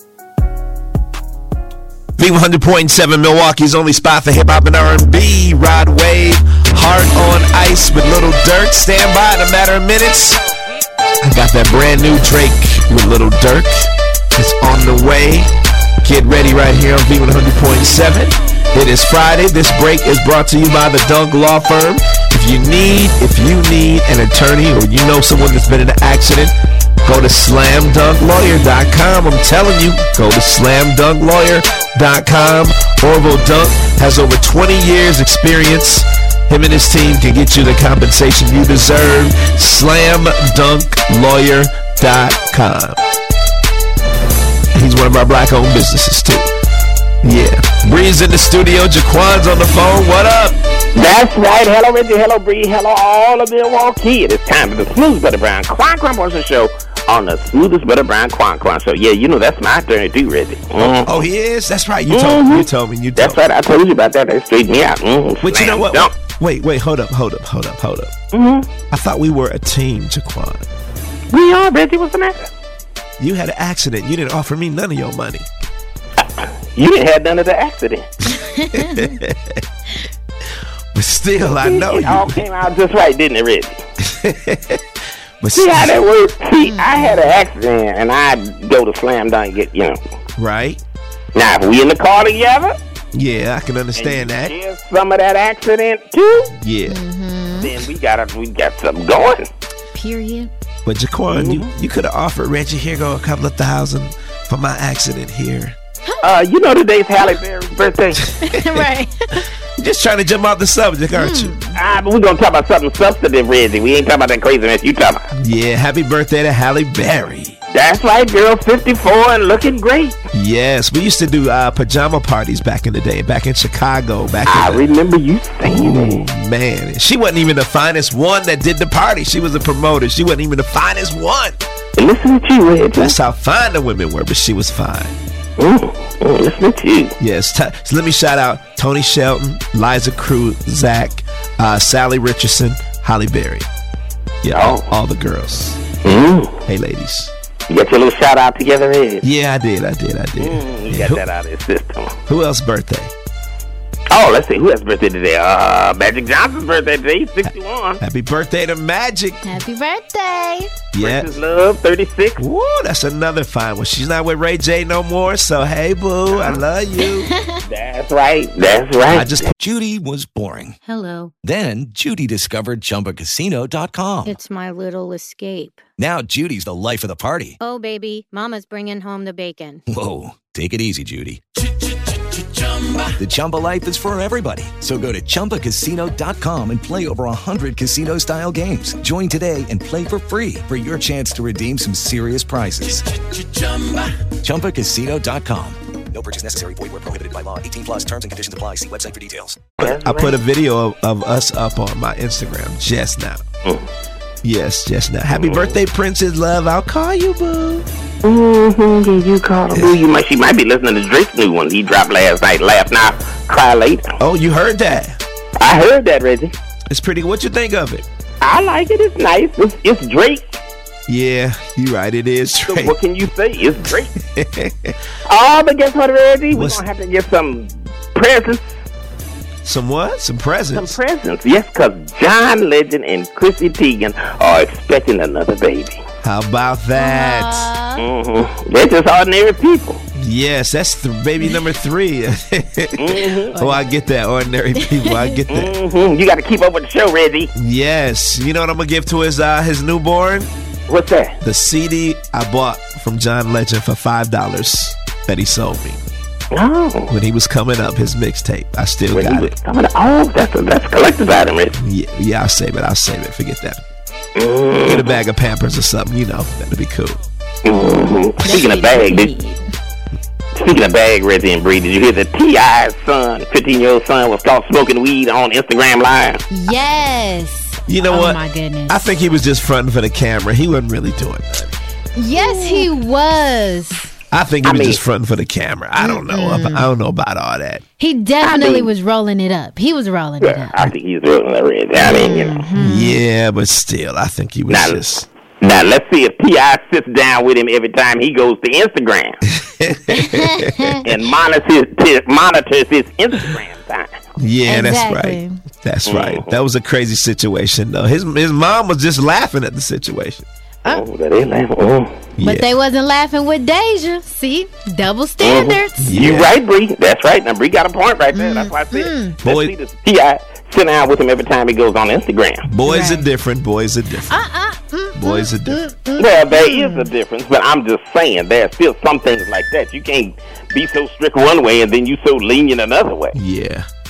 B 100.7 Milwaukee's only spot for hip hop and R&B. Rod Wave, Heart on Ice with Little Dirk. Stand by in a matter of minutes. I got that brand new Drake with Little Dirk. It's on the way. Get ready right here on V100.7. It is Friday. This break is brought to you by the Dunk Law Firm. If you need, if you need an attorney or you know someone that's been in an accident, Go to slamdunklawyer.com. I'm telling you, go to slamdunklawyer.com. Orville Dunk has over 20 years experience. Him and his team can get you the compensation you deserve. Slamdunklawyer.com. He's one of our black-owned businesses, too. Yeah. Bree's in the studio. Jaquan's on the phone. What up? That's right. Hello, Richie. Hello, Bree. Hello, all of Milwaukee. It is time for the Smooth Butter Brown Quan Quan Portion Show on the Smoothest Butter Brown Quan Quan Show. Yeah, you know that's my turn to do, Richie. Mm. Oh, he is? That's right. You told me. You told me. You told Mm-hmm. That's me. right. I told you about that. They straightened me out. Mm. But you know Slam what? dunk. Wait, wait, hold up, hold up, hold up, hold up. Mm-hmm. I thought we were a team, Jaquan. We are, Richie. What's the matter? You had an accident. You didn't offer me none of your money. You didn't have none of the accident. But still, I know it all you. came out just right, didn't it, Richie? But See how still, that works? See, I had an accident, and I go to slam dunk and get, you know. right? Now, if we in the car together, Yeah, I can understand and that. you share some of that accident, too, Yeah. then we got, we got something going. Period. But Jaquan, you, you could have offered Reggie here go a couple of thousand for my accident here. Uh, you know today's Halle Berry's birthday. right. You're just trying to jump off the subject, aren't you? ah, but we're gonna talk about something substantive, Reggie. We ain't talking about that craziness you talking about. Yeah, happy birthday to Halle Berry. That's right, girl, 54 and looking great. Yes, we used to do uh, pajama parties back in the day, back in Chicago, back in I the- remember you saying that. Man, and she wasn't even the finest one that did the party. She was a promoter. She wasn't even the finest one. And Listen to you, Reggie. That's how fine the women were, but she was fine. Mm, mm, listen to you. Yes. T- so let me shout out Tony Shelton, Liza Crew, Zach, uh, Sally Richardson, Holly Berry. Yeah, all, all the girls. Mm. Hey, ladies. You got your little shout out together, Reggie. Yeah, I did. I did. I did. Mm, you Yeah, got who, that out of your system. who else's birthday? Oh, let's see. Who has birthday today? Uh, Magic Johnson's birthday today. He's 61. Happy birthday to Magic. Happy birthday. Yeah. Princess Love, 36. Woo, that's another fine one. She's not with Ray J no more. So, hey, boo, I love you. That's right. That's right. I just Judy was boring. Hello, Then Judy discovered ChumbaCasino.com. it's my little escape. Now Judy's the life of the party. Oh, baby, Mama's bringing home the bacon. Whoa, take it easy, Judy. The Chumba life is for everybody. So go to ChumbaCasino.com and play over 100 casino style games. Join today and play for free for your chance to redeem some serious prizes. ChumbaCasino.com. No purchase necessary. Void where prohibited by law. 18 plus terms and conditions apply. See website for details. put, I put a video of, of us up on my Instagram just now. Yes, just now. Happy birthday, Princess Love. I'll call you, boo. Mm-hmm. Did you call her? Ooh, you might, she might be listening to Drake's new one. He dropped last night. Laugh now, cry later. Oh, you heard that? I heard that, Reggie. It's pretty. What you think of it? I like it. It's nice. It's, it's Drake. Yeah, you right. It is So Drake. what can you say? It's Drake. oh, but guess what, Reggie? We're What's- gonna have to get some presents. Some what? Some Some presents. presents. Yes, because John Legend and Chrissy Teigen are expecting another baby. How about that? Mm-hmm. They're just ordinary people. Yes, that's th- baby number three. oh, I get that. Ordinary people. I get that. Mm-hmm. You got to keep up with the show, Reggie. Mm-hmm. Yes. You know what I'm gonna give to his uh, his newborn? What's that? The CD I bought from John Legend for five dollars that he sold me. Oh. when he was coming up, his mixtape. I still When he got was it. coming, oh, that's a, that's a collector's item, Reggie. Yeah, yeah, I'll save it. I'll save it. Forget that. Mm. Get a bag of Pampers or something. You know, that'd be cool. Mhm. Speaking of bag, did, speaking of bag, Reggie and Bree, did you hear that T.I.'s son, 15 year old son, was caught smoking weed on Instagram Live? Yes. You know oh what? my goodness. I think he was just fronting for the camera. He wasn't really doing that. yes, he was. I think he I was mean- just fronting for the camera. I don't know. ab- I don't know about all that. He definitely mean- was rolling it up. He was rolling it up. I think he's rolling that red. I mean, you Mm-hmm. know. Yeah, but still, I think he was Nah. just. Now let's see if Ti sits down with him every time he goes to Instagram and monitors his, monitors his Instagram time. Yeah, Exactly. that's right. That's Mm-hmm. right. That was a crazy situation, though. His his mom was just laughing at the situation. Oh, that is laugh. Oh. Yeah. But they wasn't laughing with Deja. See, double standards. You Yeah. right, Bree. That's right. Now Bree got a point right there. That's why I said. Boy- Let's see this Ti sit down with him every time he goes on Instagram. Boys are different. Boys are different. Uh, Boys are different. Well, there is a difference, but I'm just saying there's still some things like that. You can't be so strict one way and then you so lenient another way. Yeah.